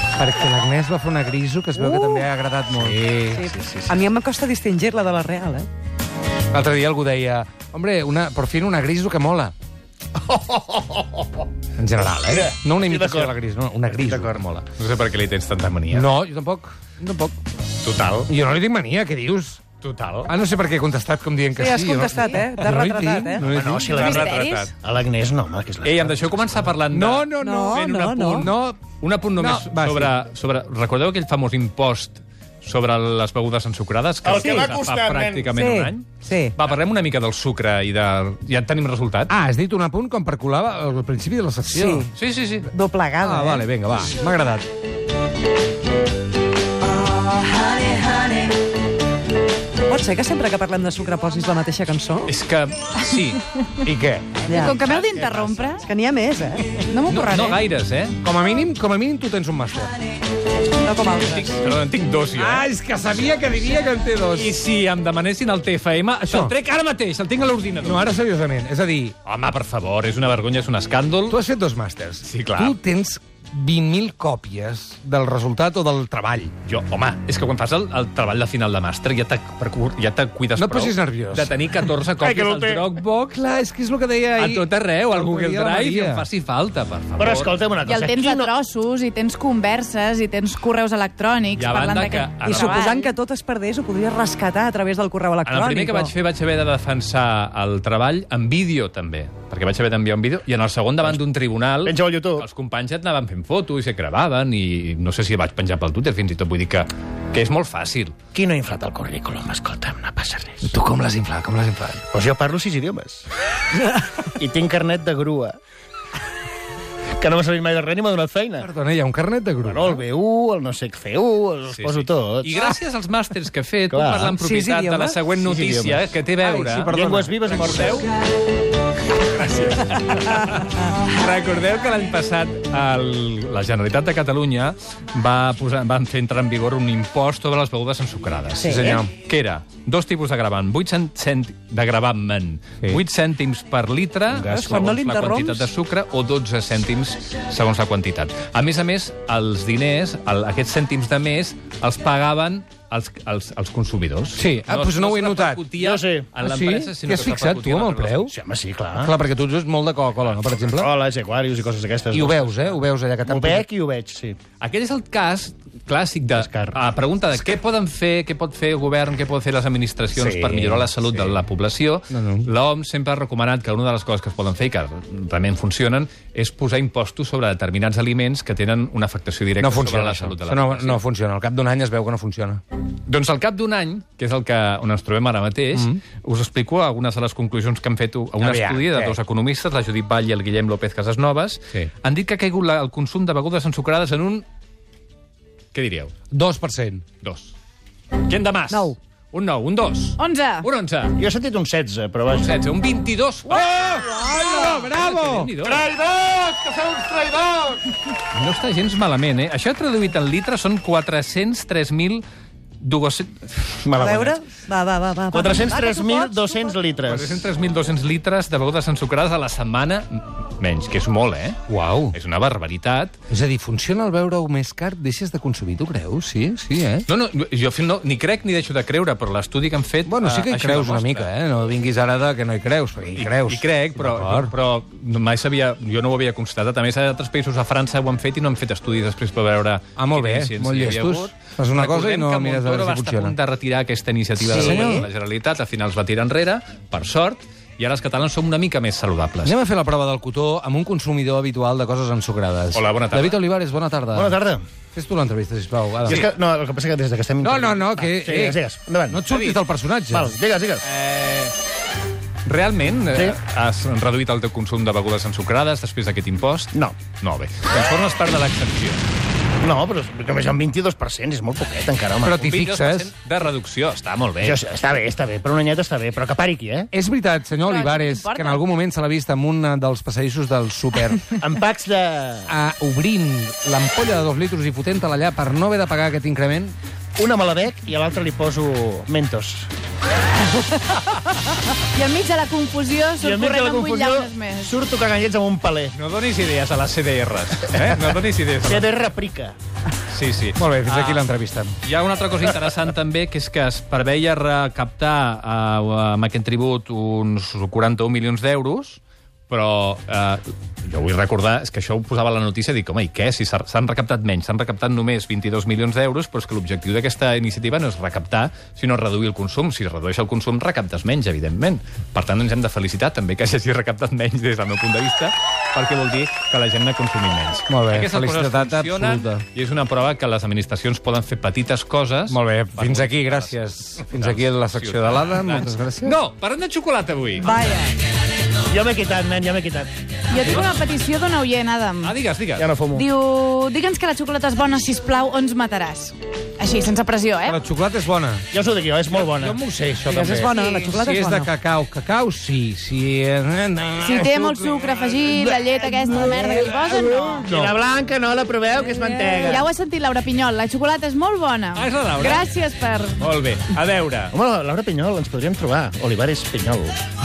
Perquè l'Agnès va fer una griso que es veu que també ha agradat molt. Uh! Sí. Sí. A mi em costa distingir-la de la real, eh? L'altre dia algú deia, hombre, una, por fin una griso que mola. En general, eh? No una imitació de la gris, no, una griso que mola. No sé per què li tens tanta mania. No, jo tampoc. jo Tampoc. Total. Jo no li tinc mania, què dius? Total. Ah, no sé per què he contestat com dient que Sí, sí. has jo no- contestat, eh? T'has Jo no hi retratat, tinc, eh? No, hi Bueno, tinc. si la... retratat. A l'Agnès no, home, que és la... Ei, em deixeu començar parlant de... no, no, no. No, fent un no, no. apunt. Un apunt només No, va, sobre, sobre... Recordeu aquell famós impost sobre les begudes ensucrades? El que va va fa costar, nen. pràcticament Sí, un any. sí. Va, parlem una mica del sucre i de... Ja en tenim resultat? Ah, has dit un apunt com per colar al principi de la secció. Sí. Sí, sí, sí. Doblegada, Ah, eh? vale, vinga, va. M'ha agradat. Pot ser que sempre que parlem de sucre posis la mateixa cançó? És que... Sí. I què? Ja. Com que m'heu d'interrompre, És que n'hi ha més, eh? no m'ho No, correré. no gaires, eh? Com a mínim, com a mínim tu tens un màster. No com Tinc, altres. perdó, en tinc dos, jo. Eh? Ah, és que sabia que diria que en té dos. I si em demanessin el TFM, això No. el trec ara mateix, el tinc a l'ordinador. No, ara seriosament. És a dir, Home, per favor, és una vergonya, és un escàndol. tu has fet dos màsters. Sí, clar. Tu tens 20.000 còpies del resultat o del treball. Jo, home, és que quan fas el, el treball de final de màster ja te, per cur- ja te cuides No et prou posis nerviós. de tenir 14 Ai, que còpies no al té. Dropbox, Clar, és que és el que deia a ahir. tot arreu, al El Google dia de la Drive, i Maria. on faci falta, per favor. Però escolta'm una I el cosa. tens qui a no- trossos, i tens converses, i tens correus electrònics I a banda parlant que- d'aquest I I Ara. suposant que tot es perdés, ho podries rescatar a través del correu En el electrònic. primer que o- vaig fer vaig haver de defensar el treball en vídeo, també, perquè vaig haver d'enviar un vídeo, i en el segon davant d'un tribunal Penja-ho al YouTube. els companys ja et anaven fent fotos i se gravaven, i no sé si vaig penjar pel Twitter fins i tot, vull dir que, que és molt fàcil. Qui no ha inflat el currículum? Escolta'm, no passa res. Tu com l'has inflat, com l'has inflat? Doncs jo parlo sis idiomes. I tinc carnet de grua. Que no m'ha servit mai de res ni m'ha donat feina. Perdona, hi ha un carnet de grup. Bueno, el B1, el no sé què C1, els sí, poso tots. I gràcies als màsters que he fet, puc Clar. parlar en Sis propietat de la idiomes? següent Sis notícia idiomes. que té a veure... Ai, sí, perdó. Ah, Llengües vives i mortes. Recordeu que l'any passat el, la Generalitat de Catalunya va, posar, va fer entrar en vigor un impost sobre les begudes ensucrades. Sí. Que era dos tipus de gravant, 8 cent, cent, de gravament, Sí. 8 cèntims per litre, eh, gas, quan segons no la l'interromps. quantitat de sucre, o 12 cèntims segons la quantitat. A més a més, els diners, el, aquests cèntims de més, els pagaven als, als, als consumidors. Sí. Ah, doncs no ho he es notat. repercutia Jo sí. En Ah, l'empresa, sí? sinó T'hi has que es fixat, repercutia tu, en amb el la preu? Sí, home, sí, clar. Clar, perquè tu ets molt de Coca-Cola, no, per exemple? Hola, Jaguarius i coses d'aquestes. I ho veus, eh? Ho veus allà que Ho t'han veig i ho veig, sí. Aquest és el cas clàssic de Escar. a la pregunta de què poden fer, què pot fer el govern, què poden fer les administracions Sí, per millorar la salut sí. de la població. No, no. L'OMS sempre ha recomanat que una de les coses que es poden fer i que realment funcionen és posar impostos sobre determinats aliments que tenen una afectació directa No funciona, sobre la això. salut de Això la no, població. no funciona. Al cap d'un any es veu que no funciona. Doncs al cap d'un any, que és el que on ens trobem ara mateix, us explico algunes de les conclusions que han fet un Mm. Aviam, estudi de què? dos economistes, la Judit Vall i el Guillem López Casasnovas. Sí. Han dit que ha caigut la, el consum de begudes ensucrades en un... Què diríeu? 2%. Dos. Quin de mas? Nou. Un nou, un dos. 11. Un onze. Jo he sentit un 16, però vaja. 16, un 22. Oh! Oh, bravo! Traïdors! Que són uns traïdors! No està gens malament, eh? Això traduït en litres són 403.000 200... A veure, va, va, va. va, va. 403.200 litres. 403.200 litres de begudes ensucrades a la setmana, menys, que és molt, eh? Uau. És una barbaritat. És a dir, funciona el veure-ho més car, deixes de consumir, tu creus? Sí, sí, eh? No, no, jo fi- no, ni crec ni deixo de creure, però l'estudi que han fet... Bueno, sí eh, que hi això creus una demostra. mica, eh? No vinguis ara de que no hi creus, perquè hi creus. Hi crec, però, D'acord. però mai sabia... Jo no ho havia constatat. A més, a altres països, a França, ho han fet i no han fet estudis després per veure... Ah, molt quina bé, eficiència molt hi havia llestos. hagut. Fas una cosa i Recordem no que mires a veure si Montoro va estar a funciona. punt de retirar aquesta iniciativa Sí, de senyor? la Generalitat, al final es va tirar enrere, per sort, i ara els catalans som una mica més saludables. Anem a fer la prova del cotó amb un consumidor habitual de coses ensucrades. Hola, bona tarda. David Olivares, bona tarda. Bona tarda. Fes tu l'entrevista, sisplau. Adam. Sí. És que, no, el que passa és que des que estem... Ah. No, no, no, que... eh, Ah, sí, digues, digues. Endavant. No et surtis del personatge. Val, digues, digues. Eh, Realment Sí. eh, has reduït el teu consum de begudes ensucrades després d'aquest impost? No. No, bé. Doncs formes part de l'excepció. No, però només hi ha un 22%, és molt poquet encara, home. Però Però t'hi Un 22% fixes? De reducció, està molt bé. jo, està bé, està bé, però una anyeta està bé, però que pari aquí, eh? És veritat, senyor Però això Olivares, t'importa. que en algun moment se l'ha vist en un dels passadissos del súper En packs de... a obrint l'ampolla de dos litros i fotent-te allà per no haver de pagar aquest increment? Una me la bec i a l'altra li poso Mentos. I enmig de la confusió I surt enmig de corrent la amb vuit confusió llaunes més. surto cagallets amb un paler. No donis idees a les CDRs, eh? No donis idees. A les... CD replica. Ah. Sí, sí. Molt bé, fins aquí l'entrevista. Hi ha una altra cosa interessant també, que és que es preveia recaptar eh, amb aquest tribut uns 41 milions d'euros, però eh, jo vull recordar, és que això ho posava a la notícia, dic, home, i què? Si s'ha- s'han recaptat menys, s'han recaptat només 22 milions d'euros, però és que l'objectiu d'aquesta iniciativa no és recaptar, sinó reduir el consum. Si es redueix el consum, recaptes menys, evidentment. Per tant, ens hem de felicitar també que s'hagi recaptat menys des del meu punt de vista, perquè vol dir que la gent n'ha consumit menys. Molt bé, Aquestes coses felicitat funcionen absoluta. i és una prova que les administracions poden fer petites coses... Molt bé, fins aquí, gràcies. Fins aquí la secció de l'Ada, moltes gràcies. No, parlem de xocolata avui. Vaja. Jo m'he quitat, nen, ja m'he quitat. Jo tinc una petició d'un oient, Adam. Ah, digues, digues. Ja no fumo. Diu, digue'ns que la xocolata és bona, si plau, o ens mataràs. Així, sense pressió, Però eh? la xocolata és bona. Ja us ho dic jo, és molt bona. m'ho sé, això, Digues, és bona, la xocolata si és és de bona. cacau, cacau, sí. Si, Si té molt sucre afegit, la llet aquesta merda que li posen, no. I la blanca no la proveu, que és mantega. Ja ho has sentit, Laura Pinyol, la xocolata és molt bona. Ah, és la Laura. Gràcies per... Molt bé, a veure, Home, Laura Pinyol, ens podríem trobar. Olivares Pinyol.